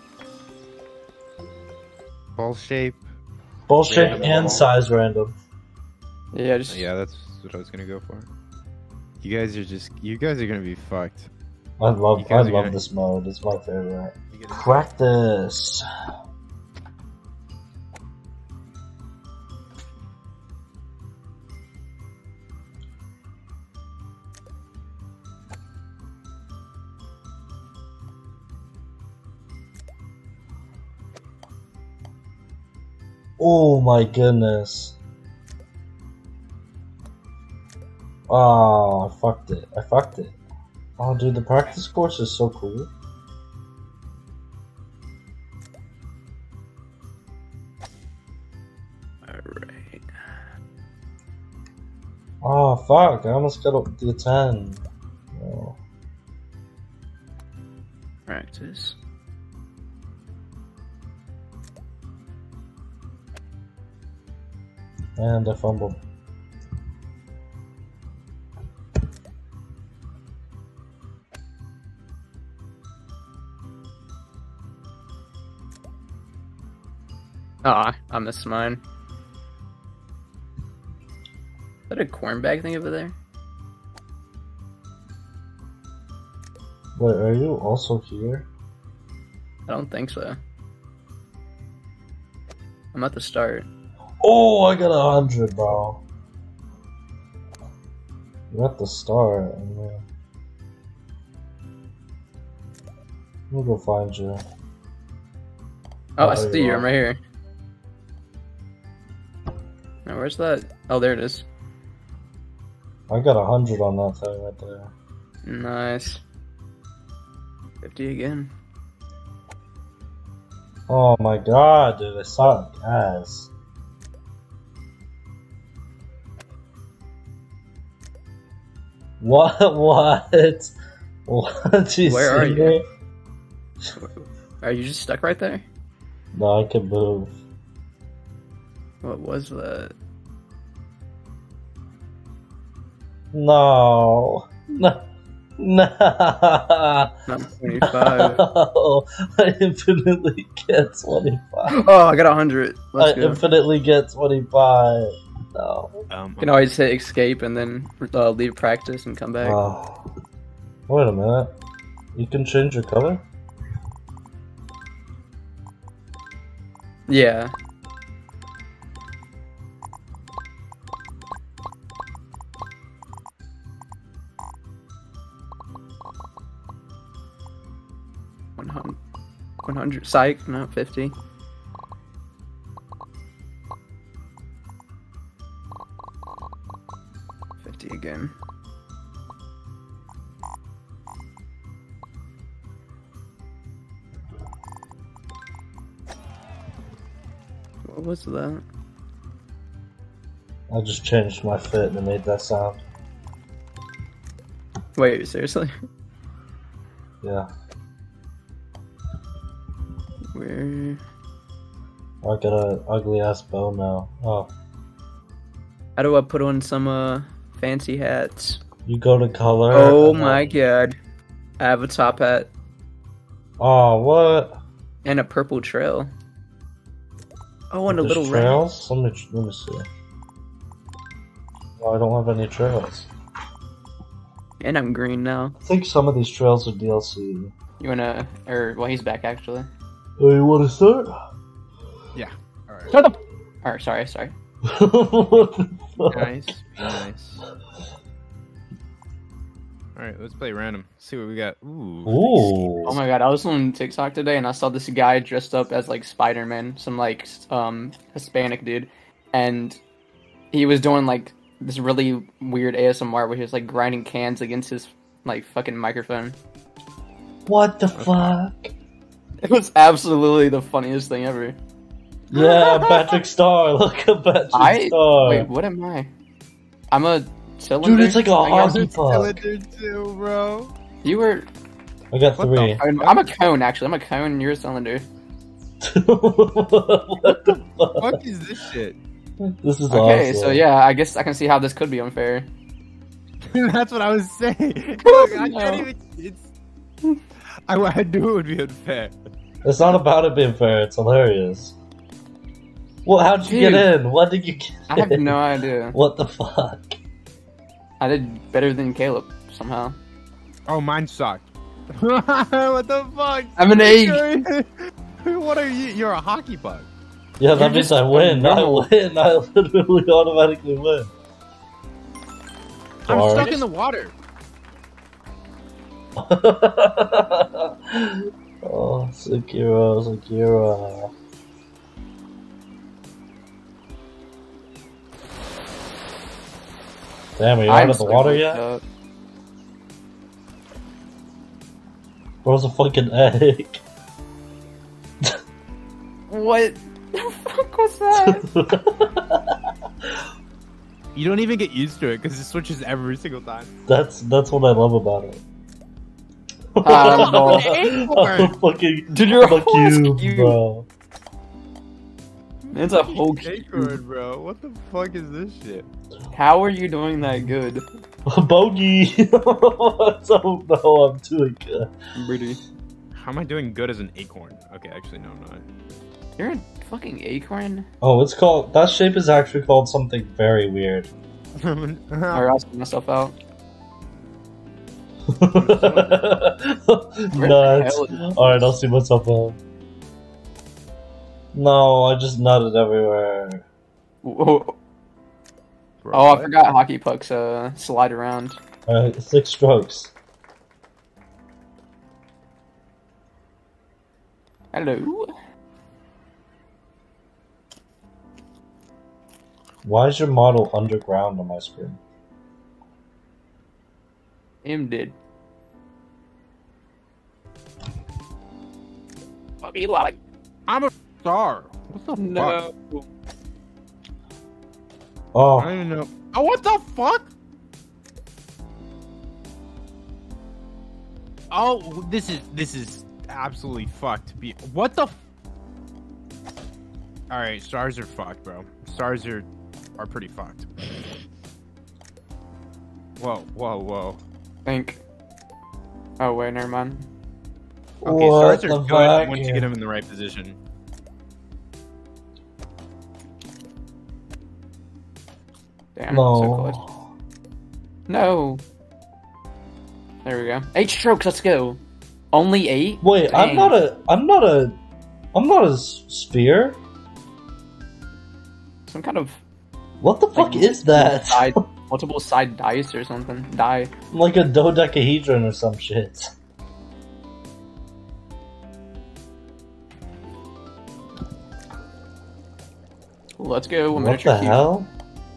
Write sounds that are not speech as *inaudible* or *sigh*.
Ball shape. Bullshit Random and ball. size random. Yeah, just Yeah, that's what I was gonna go for. You guys are just you guys are gonna be fucked. I love I love gonna- this mode. It's my favorite. You get Practice. Oh my goodness. Oh, I fucked it. I fucked it. Oh, dude, the practice course is so cool. Alright. Oh, fuck. I almost got up to the 10. Oh. Practice. And a fumble. Ah, I missed mine. Is that a corn bag thing over there? Wait, are you also here? I don't think so. I'm at the start. Oh, I got a hundred, bro. You're at the start. and then- We'll go find you. Oh, I see you. I'm right here. Now, where's that? Oh, there it is. I got a hundred on that thing right there. Nice. 50 again. Oh my god, dude, I saw it, guys. *laughs* What? What? What? You Where are you? Are you just stuck right there? No, I can move. What was that? No. No. *laughs* No. Not 25. No. *laughs* I infinitely get 25. oh, I got 100. I Let's go. infinitely get 25. No. Um, You can always hit escape and then uh, leave practice and come back. Oh. Wait a minute. You can change your color? Yeah. One hundred. One hundred. Psych. No, fifty. Fifty again. What was that? I just changed my fit and it made that sound. Wait, seriously? Yeah. Where? I got an ugly ass bow now. Oh. How do I put on some uh fancy hats? You go to color. Oh my then- god. I have a top hat Oh, what? and a purple trail. Oh, and a little rat. trails? Let me, let me see. Oh, I don't have any trails. And I'm green now. I think some of these trails are DLC. You wanna or well he's back actually. Oh, you want to start? Yeah. All right. Shut up! Alright, sorry, sorry. What the fuck? Nice, nice. All right, let's play random. See what we got. Ooh. Ooh. Oh my god, I was on TikTok today and I saw this guy dressed up as like Spider Man, some like um Hispanic dude, and he was doing like this really weird ASMR where he was like grinding cans against his like fucking microphone. What the fuck? It was absolutely the funniest thing ever. Yeah, *laughs* Patrick Star. *laughs* Look at Patrick I- Star. Wait, what am I? I'm a cylinder. Dude, it's like a guess. hockey puck. Cylinder too, bro. You were. I got What three. I'm, I'm a cone actually. I'm a cone. and You're a cylinder. *laughs* what the fuck? What is this shit? This is Okay, awesome. so yeah, I guess I can see how this could be unfair. That's what I was saying. Look, I No. can't even. It's. I, I knew it would be unfair. It's not about it being fair. It's hilarious. Well, how'd you Dude. get in? What did you get? I have in? no idea. *laughs* What the fuck? I did better than Caleb somehow. Oh, mine sucked. *laughs* what the fuck? I'm an egg. what are you? You're a hockey puck. Yeah, that You're means I win. I win. *laughs* I literally automatically win. I'm Sorry. stuck in the water. oh, Sekiro, Sekiro. Damn, are you out I'm of the water yet? up. Where's a fucking egg? What the fuck was that? *laughs* You don't even get used to it because it switches every single time. that's that's what I love about it. Um, *laughs* well- I'm fucking Dude, you're a fuck you, skew. bro. It's a *laughs* whole. Acorn, bro. What the fuck is this shit? How are you doing that good, *laughs* Bogey. I don't know. I'm doing good. Brady? How am I doing good as an acorn? Okay, actually, no, I'm not. You're a fucking acorn. Oh, it's called. That shape is actually called something very weird. Or else I myself out. *laughs* Nuts. Alright, I'll see myself out. No, I just nutted everywhere. Whoa. Bro, Oh, I forgot hockey pucks uh slide around. Alright, six strokes. Hello. Why is your model underground on my screen? Him did. Fuck you, like I'm a star. What the fuck? no. I Oh, don't even know. Oh, what the fuck? Oh, this is this is absolutely fucked. Be what the? F- All right, stars are fucked, bro. Stars are are pretty fucked. Whoa, whoa, whoa. Think. Oh wait, never mind. Okay, what stars are good fuck? once you get them in the right position. Damn, so. No. No. There we go. Eight strokes. Let's go. Only eight. Wait, I'm not a. I'm not a. I'm not a spear. Some kind of What the fuck is that? side, *laughs* multiple side dice or something. Die. like a dodecahedron or some shit. Let's go. What the cube.